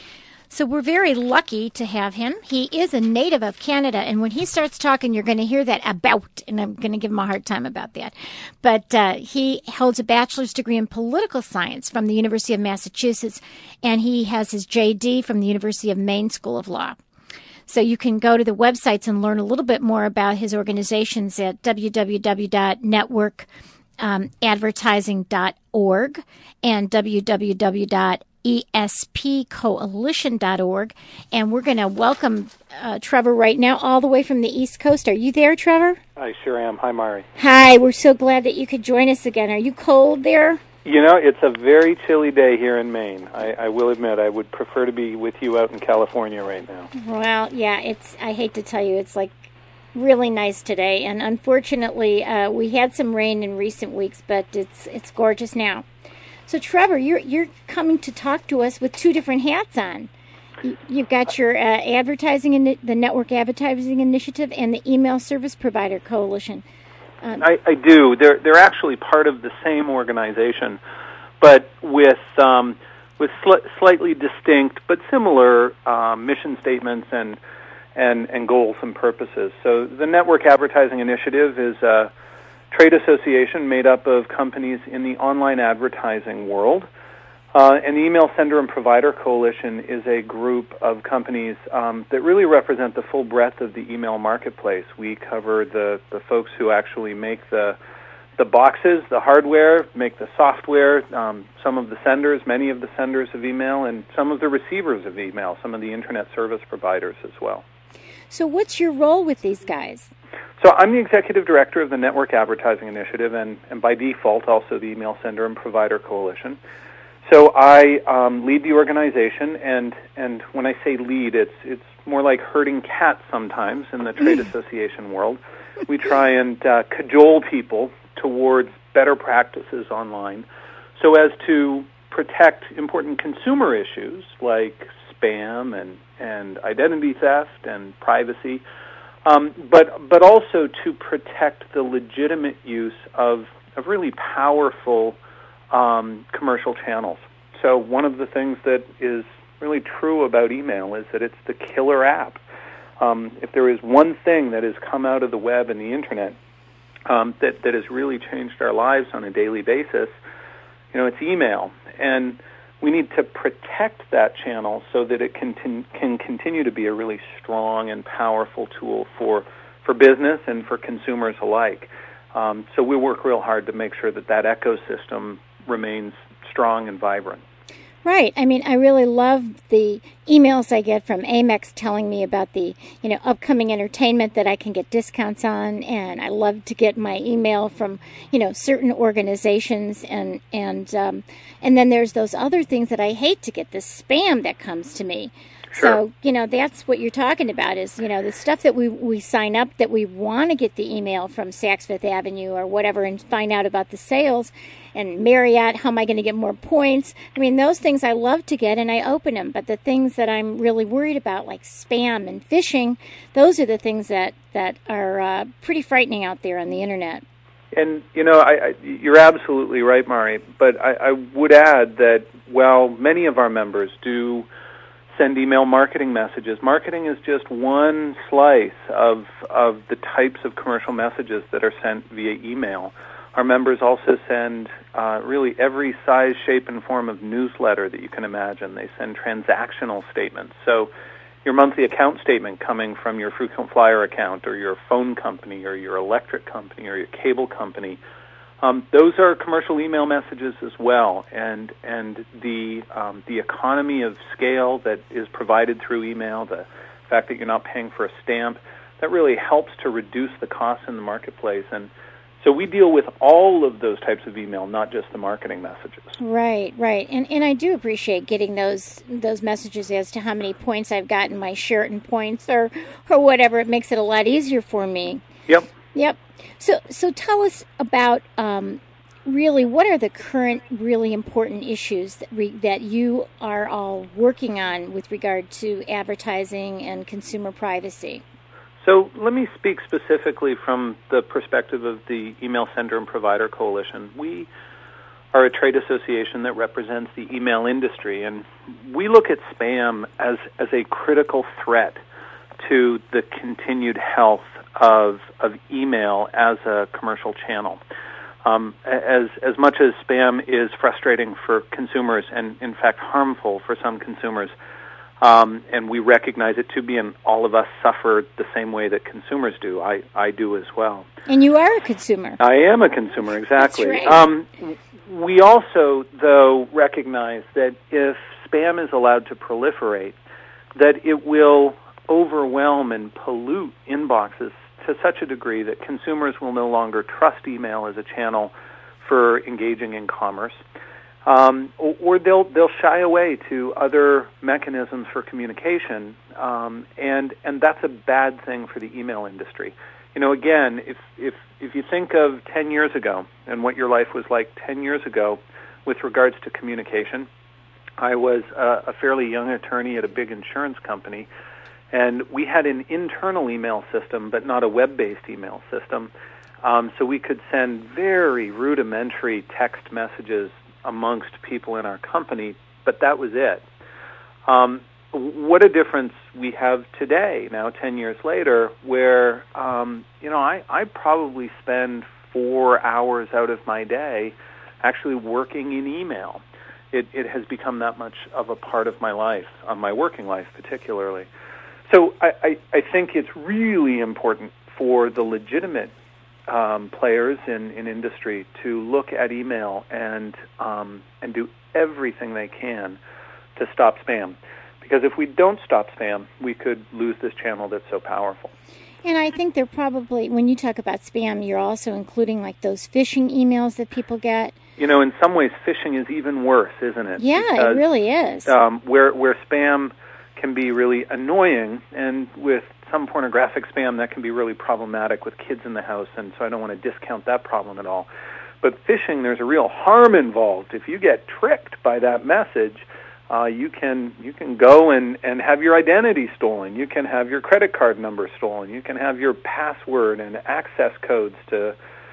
So we're very lucky to have him. He is a native of Canada, and when he starts talking, you're going to hear that about, and I'm going to give him a hard time about that. But uh, he holds a bachelor's degree in political science from the University of Massachusetts, and he has his JD from the University of Maine School of Law. So you can go to the websites and learn a little bit more about his organizations at www.networkadvertising.org and www.espcoalition.org. And we're going to welcome uh, Trevor right now, all the way from the East Coast. Are you there, Trevor? I sure am. Hi, Mari. Hi, we're so glad that you could join us again. Are you cold there? You know, it's a very chilly day here in Maine. I, I will admit, I would prefer to be with you out in California right now. Well, yeah, it's. I hate to tell you, it's like really nice today, and unfortunately, uh, we had some rain in recent weeks, but it's it's gorgeous now. So, Trevor, you're you're coming to talk to us with two different hats on. You've got your uh, advertising in the network advertising initiative and the email service provider coalition. Um, I, I do. They're they're actually part of the same organization, but with um, with sl- slightly distinct but similar um, mission statements and and and goals and purposes. So the Network Advertising Initiative is a trade association made up of companies in the online advertising world uh, and the Email Sender and Provider Coalition is a group of companies um, that really represent the full breadth of the email marketplace. We cover the, the folks who actually make the the boxes, the hardware, make the software, um, some of the senders, many of the senders of email, and some of the receivers of email, some of the internet service providers as well. So, what's your role with these guys? So, I'm the executive director of the Network Advertising Initiative, and, and by default, also the Email Sender and Provider Coalition. So I um, lead the organization, and and when I say lead, it's it's more like herding cats sometimes in the trade association world. We try and uh, cajole people towards better practices online, so as to protect important consumer issues like spam and and identity theft and privacy, um, but but also to protect the legitimate use of of really powerful um, commercial channels. So one of the things that is really true about email is that it's the killer app. Um, if there is one thing that has come out of the web and the internet um, that that has really changed our lives on a daily basis, you know, it's email, and we need to protect that channel so that it can can continue to be a really strong and powerful tool for for business and for consumers alike. Um, so we work real hard to make sure that that ecosystem remains strong and vibrant. Right. I mean, I really love the emails I get from Amex telling me about the, you know, upcoming entertainment that I can get discounts on, and I love to get my email from, you know, certain organizations, and and um, and then there's those other things that I hate to get the spam that comes to me. Sure. So, you know, that's what you're talking about is, you know, the stuff that we, we sign up that we want to get the email from Saks Fifth Avenue or whatever and find out about the sales and Marriott, how am I going to get more points? I mean, those things I love to get and I open them, but the things that I'm really worried about, like spam and phishing, those are the things that, that are uh, pretty frightening out there on the internet. And you know, I, I, you're absolutely right, Mari. But I, I would add that while many of our members do send email marketing messages. Marketing is just one slice of of the types of commercial messages that are sent via email. Our members also send uh, really every size, shape, and form of newsletter that you can imagine. They send transactional statements. So, your monthly account statement coming from your frequent flyer account, or your phone company, or your electric company, or your cable company um, those are commercial email messages as well, and and the um, the economy of scale that is provided through email, the fact that you're not paying for a stamp, that really helps to reduce the costs in the marketplace. And so we deal with all of those types of email, not just the marketing messages. Right, right, and and I do appreciate getting those those messages as to how many points I've gotten my shirt Sheraton points or or whatever. It makes it a lot easier for me. Yep. Yep. So, so tell us about um, really what are the current really important issues that, re- that you are all working on with regard to advertising and consumer privacy. So let me speak specifically from the perspective of the Email Sender and Provider Coalition. We are a trade association that represents the email industry, and we look at spam as, as a critical threat to the continued health of of email as a commercial channel. Um, as as much as spam is frustrating for consumers and in fact harmful for some consumers, Um, and we recognize it to be, being all of us suffer the same way that consumers do. I, I do as well. And you are a consumer. I am a consumer, exactly. That's right. Um, we also, though, recognize that if spam is allowed to proliferate, that it will overwhelm and pollute inboxes to such a degree that consumers will no longer trust email as a channel for engaging in commerce. Um, or, they'll they'll shy away to other mechanisms for communication, um, and and that's a bad thing for the email industry. You know, again, if if if you think of ten years ago and what your life was like ten years ago with regards to communication, I was a, a fairly young attorney at a big insurance company, and we had an internal email system, but not a web-based email system. Um, so we could send very rudimentary text messages amongst people in our company, but that was it. Um, what a difference we have today, now 10 years later, where, um, you know, I, I probably spend four hours out of my day actually working in email. It, it has become that much of a part of my life, of my working life particularly. So I, I, I think it's really important for the legitimate um, players in, in industry to look at email and um, and do everything they can to stop spam. Because if we don't stop spam, we could lose this channel that's so powerful. And I think they're probably when you talk about spam, you're also including like those phishing emails that people get. You know, in some ways, phishing is even worse, isn't it? Yeah, because, it really is. Um, where where spam can be really annoying, and with some pornographic spam that can be really problematic with kids in the house, and so I don't want to discount that problem at all. But phishing, there's a real harm involved. If you get tricked by that message, uh, you can you can go and and have your identity stolen. You can have your credit card number stolen. You can have your password and access codes to